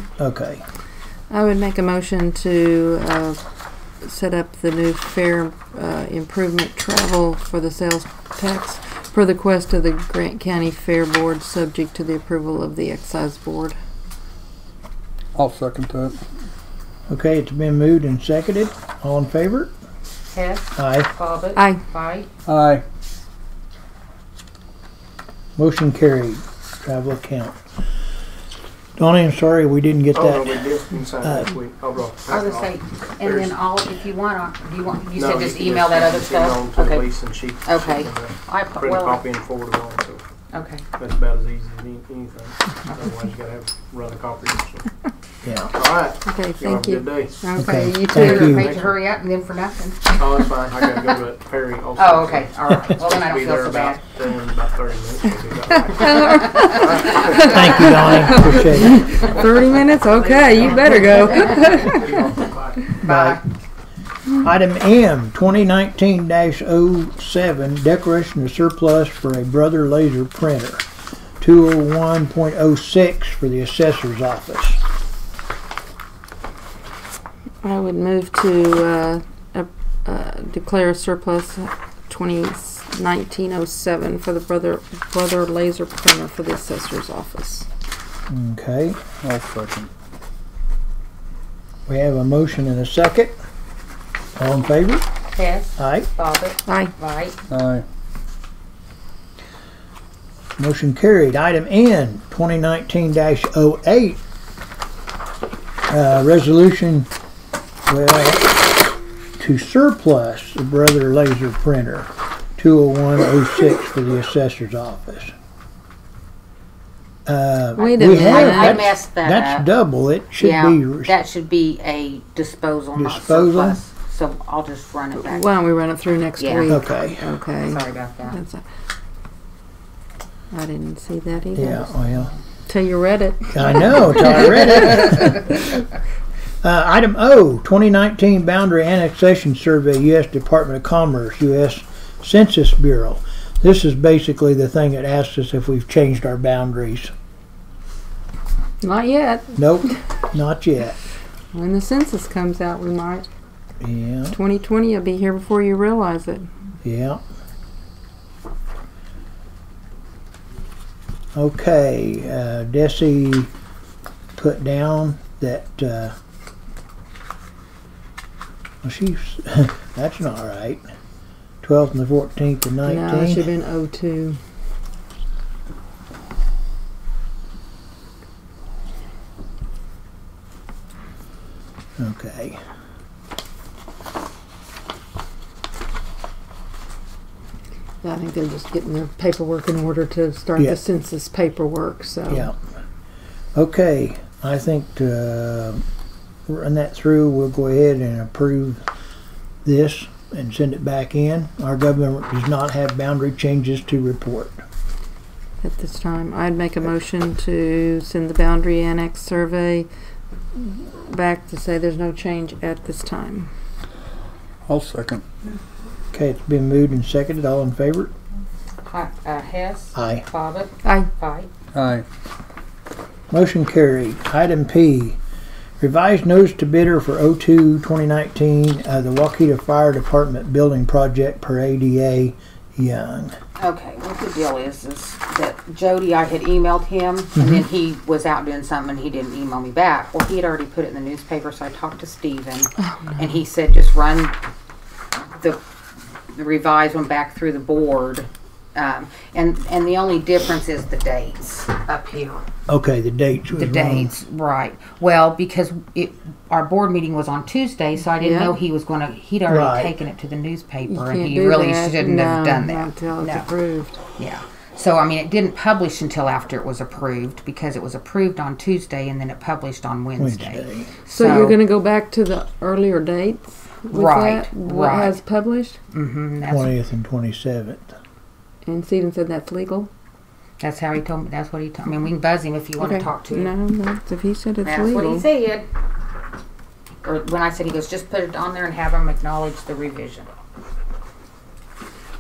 Okay. I would make a motion to uh, set up the new fair uh, improvement travel for the sales tax for the quest of the Grant County Fair Board, subject to the approval of the excise board. I'll second that. Okay, it's been moved and seconded. All in favor? Hess, Aye. Bobbit. Aye. Bite. Aye. Motion carried. Travel account. Donnie, I'm sorry we didn't get Oh, no, we that. did inside uh, last week. I brought. I was gonna say, and then There's- all, if you want, to you want, you No, said just can email that other email stuff? to Okay. Lisa and she- she Okay. can, uh, I, Print a well, copy and forward it on, so okay. that's about as easy as any- anything. Otherwise, you gotta have, run a copy. so. Yeah. All right, Okay, y'all have a thank good you. day. Okay, Okay, you thank You're too. you. afraid to hurry up and then for nothing. Oh, that's fine. I gotta go to that ferry also. Oh, okay, all right. Well, then I Supposed to don't be feel there so about, bad. in about thirty minutes. We'll be about right. Thank you, Donnie. Appreciate it. Thirty minutes? Okay, you better go. Bye. Bye. Item M, 2019-07, declaration of surplus for a Brother Laser printer. 201.06 for the assessor's office. I would move to uh, ap- uh, declare surplus twenty nineteen oh seven for the brother brother laser printer for the assessor's office. Okay, I'll second. we have a motion and a second. All in favor? Hess, Aye. Bobbit, Aye. Bite. Aye. Motion carried. Item N, 2019-08, uh, resolution, well, to surplus the Brother Laser Printer, 20106 for the assessor's office. Uh, Wait a we minute. have- I that's- messed that That's up. double. It should be, Uh, that should be a disposal, not Disposal? surplus. So I'll just run it Why don't we run it through next Yeah. week? okay, Okay. Sorry about that. That's a- I didn't see that either. yeah, well. Till you read it. I know, till I read it. Uh, item O, 2019 Boundary Annexation Survey, U.S. Department of Commerce, U.S. Census Bureau. This is basically the thing that asks us if we've changed our boundaries. Not yet. Nope, not yet. When the census comes out, we might. Yeah, Twenty twenty will be here before you realize it. yeah. Okay, uh, Desi put down that, uh, well, she's, that's not right. 12th and the 14th and No, it 19th. should have been O two. Okay. I think they're just getting their paperwork in order to start Yeah. the census paperwork, so. Yeah. Okay, I think to uh, run that through, we'll go ahead and approve this and send it back in. Our government does not have boundary changes to report. At this time, I'd make a motion to send the boundary annex survey back to say there's no change at this time. I'll second. Okay, it's been moved and seconded. All in favor? Hi- Uh, Hess, Aye. Bobbit, Aye. Bite. Aye. Motion carried. Item P, revised notice to bidder for O2 2019, uh, the Waukeeta Fire Department Building Project per ADA Young. Okay, what the deal is, is that Jody, I had emailed him, and then Mm-hmm. he was out doing something, and he didn't email me back. Well, he had already put it in the newspaper, so I talked to Steven, Oh, and he said, just run the the revised one back through the board. Um, and, and the only difference is the dates up here. Okay, the dates was The wrong. dates, right. Well, because it, our board meeting was on Tuesday, so I didn't Yeah. know he was gonna, he'd already Right. taken it to the newspaper You and can't he do really that. shouldn't have No, done not that. Until it's No. approved. Yeah. So, I mean, it didn't publish until after it was approved because it was approved on Tuesday and then it published on Wednesday. Wednesday. So you're gonna go back to the earlier dates with Right, that, what right. has published? hmm that's, 20th and 27th. And Stephen said that's legal? that's how he told me. That's what he told I mean, we can buzz him if you want Okay. to talk to him. No, that's, if he said it's That's what he legal. said. Or when I said he goes, just put it on there and have him acknowledge the revision.